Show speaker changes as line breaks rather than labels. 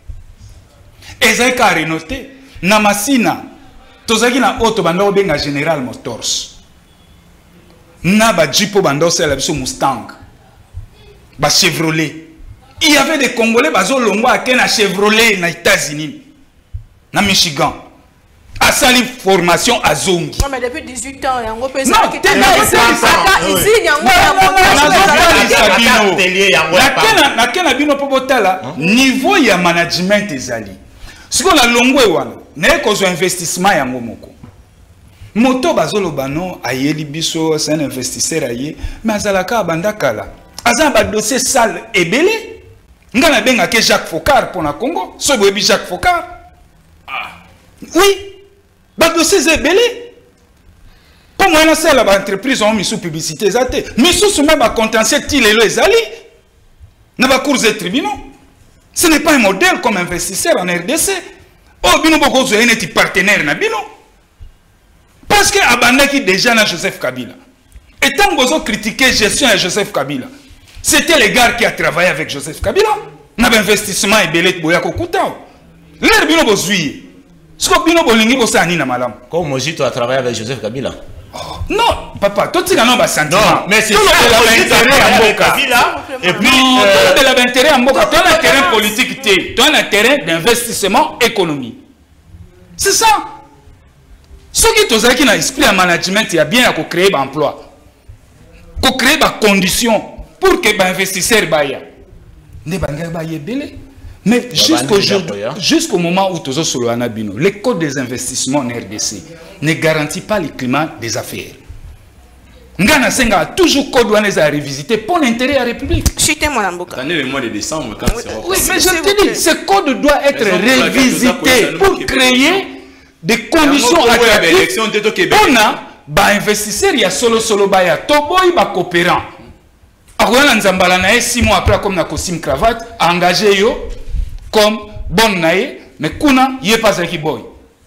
Ezalaki ka renault te na masina. Tozalaki na oyo tobanda général motors. Na bajeep oyo banda osala biso mustang. Bachevrolet il y avait des congolais bazolongwa ake na chevrolet na états-unis na michigan. Asali formation azongi
Non, mais depuis 18 ans,
kosalisa.
Ata
Oui.
usine yango
Non,
ya
non, non,
montage
non,
ezalaki
nazosalisa
te.
bino.
Atelier yango ya
Nake na- nake na bino mpo botala niveau ya management ezali. Sikoyo na longwe wana naye kozwa investissement yango moko. Moto bazoloba no ayeli biso c'est un investisseur aye mais azalaka abanda kala aza na badossier sale ebele nga nabengaki jacques focard mpona congo. Soki boyebi jacques focard oui badossier eza ebele. Mpo moye nasala baentreprise yango misu publicité eza te. Misusu me bacontentieux ti lelo ezali na bacours et tribunaux. Ce n'est pas un modèle comme investisseur en rdc oyo bino bokozwa ye neti partenaire na bino. Parce que abandaki déjà na joseph kabila. Etango ozokritike gestion ya joseph kabila C'était les gars qui a travaillé avec Joseph Kabila. Na ba investissement ebele boya kokuta. L'air bino bozui. Siko bino bolingi bosala nini na malamu.
Comme Mojito a travaillé avec Joseph Kabila.
Non, papa, totika non ba sentiment.
Non, mais c'est a
intérêt ya
avec
mboka.
Kabila. Et puis,
Non,
euh,
tolobela ba intérêt ya mboka. Toi un terrain politique. Toi un terrain d'investissement économique. C'est ça. soki tozalaki na esprit ya management ya bien ya kocréer baemploi kocréer bacondition pour que bainvestisseur baya nde bangaki baya ebele mais jusqu'aujourd'hui jusqu'au moment où tozosolola bino le code des investissements en rdc ne garantit pas le climat des affaires. Nga nasengaka toujours code wana eza ya révisité mpo na intérêt ya république.
Chite mwana mboka
Attendez le mois de décembre quand c'est
oui, mais je te dis, ce code doit être révisité pour créer des conditions attractives. mpona bainvestisseur ya solosolo baya toboyi bacoopérant akoya na nzambala na ye six mois après akomi na costume cravate aengage yo comme bonne na ye mais kuna ye mpe azalaki boy